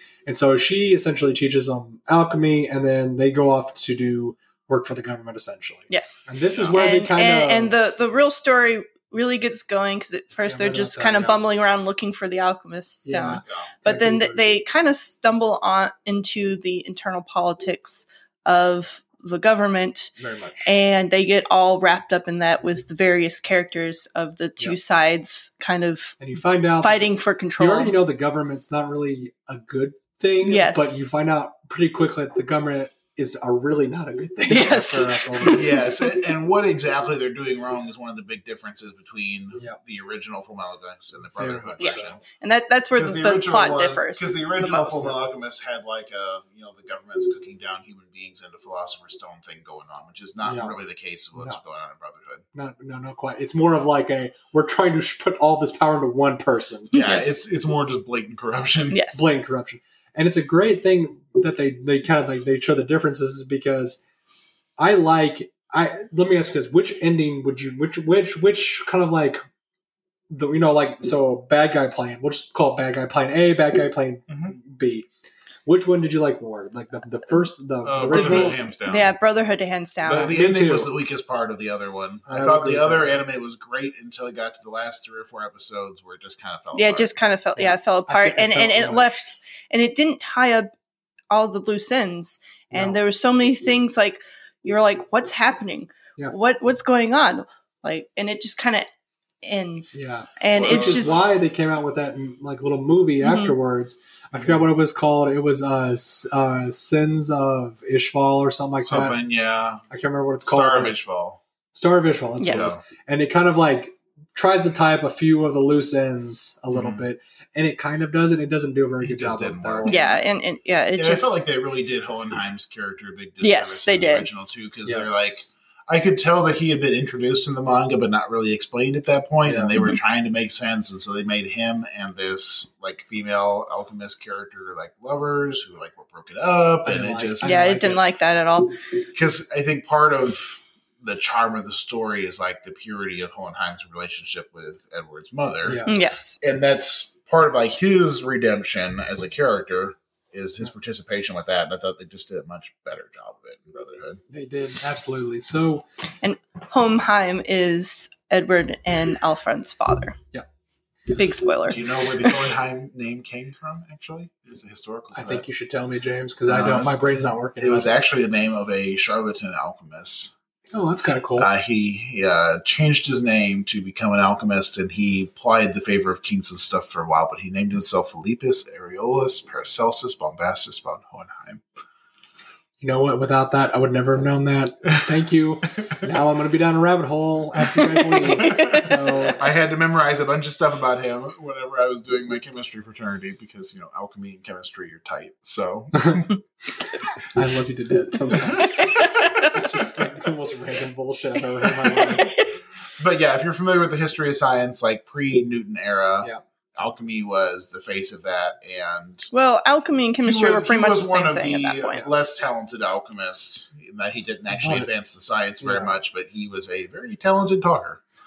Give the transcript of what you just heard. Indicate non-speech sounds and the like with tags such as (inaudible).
and so she essentially teaches them alchemy, and then they go off to do work for the government essentially. (laughs) yes. And this is where they and, kind and- of and the the real story really gets going because at first Yeah, they're right just outside, kind of yeah. bumbling around looking for the alchemist stone, yeah, but then th- Exactly. they kind of stumble on into the internal politics of the government very much. and they get all wrapped up in that with the various characters of the two Yeah. sides kind of And you find out fighting for control You already know the government's not really a good thing. Yes. But you find out pretty quickly that the government is a really not a good thing. (laughs) Yes. after all this. yes, and, and what exactly they're doing wrong is one of the big differences between Yeah. the original Full Alchemist and the Very Brotherhood. much Yes. and that that's where the, the plot differs Because the the original Full most. Metal Alchemist had like a you know the government's cooking down human beings and a Philosopher's Stone thing going on, which is not Yeah. really the case of what's No. going on in Brotherhood. Not, no, not quite. It's more of like a we're trying to sh- put all this power into one person. Yeah, Yes. it's it's more just blatant corruption. yes blatant corruption. And it's a great thing that they they kind of like they show the differences is because I like I let me ask you this: which ending would you which which which kind of like the you know like so bad guy plan? We'll just call it bad guy plan A, bad guy plan B. Which one did you like more? Like the, the first the Uh, original. Brotherhood hands down. yeah brotherhood hands The, down the Me ending too. was the weakest part of the other one. I, I thought agree the with other that. anime was great until it got to the last three or four episodes where it just kind of fell. yeah it apart. just kind of fell yeah, it fell I apart think it and and felt it like- left and it didn't tie up all the loose ends and No. there were so many things like you're like what's happening Yeah. what what's going on like and it just kind of ends yeah, and Well, it's which just is why they came out with that like little movie Mhm. afterwards. I forgot what it was called. It was uh, S- uh Sins of Ishval or something like that. something. Yeah, I can't remember what it's called. Star of Ishval. Star of Ishval. That's Yes. what it is. And it kind of like tries to tie up a few of the loose ends a little Mhm. bit, and it kind of does it. It doesn't do a very It good just job of didn't that. work. one. yeah and, and yeah it Yeah, I just felt like they really did Hohenheim's character a big disservice Yes, they in the did. original too because Yes. they're like I could tell that he had been introduced in the manga but not really explained at that point, and they were trying to make sense, and so they made him and this like female alchemist character like lovers who like were broken up, I and didn't it like just I yeah, like it didn't it. like that at all. because I think part of the charm of the story is like the purity of Hohenheim's relationship with Edward's mother, Yes. Mm, Yes. and that's part of like his redemption as a character is his participation with that. And I thought they just did a much better job of it in Brotherhood. They did absolutely. So Homeheim is Edward and Alfred's father. Yeah. Big spoiler. Do you know where the Hohenheim name came from? Actually, there's a historical. I fact. think you should tell me, James, because I don't. My brain's not working. it was actually the name of a charlatan alchemist. Oh, that's kind of cool. Uh, he he, uh, changed his name to become an alchemist, and he plied the favor of kings and stuff for a while. But he named himself Philippus Areolus Paracelsus Bombastus von Hohenheim. You know what? Without that, I would never have known that. Thank you. now I'm going to be down a rabbit hole after you guys leave. (laughs) So I had to memorize a bunch of stuff about him whenever I was doing my chemistry fraternity because you know alchemy and chemistry are tight. So I love you to death. Sometimes it's just like the most random bullshit I've ever heard in my life. (laughs) But yeah, if you're familiar with the history of science, like pre Newton era, Yeah. alchemy was the face of that, and well, alchemy and chemistry he was- were pretty he much the was same thing at that point. less talented alchemists in that he didn't actually Right. advance the science very Yeah. much, but he was a very talented talker.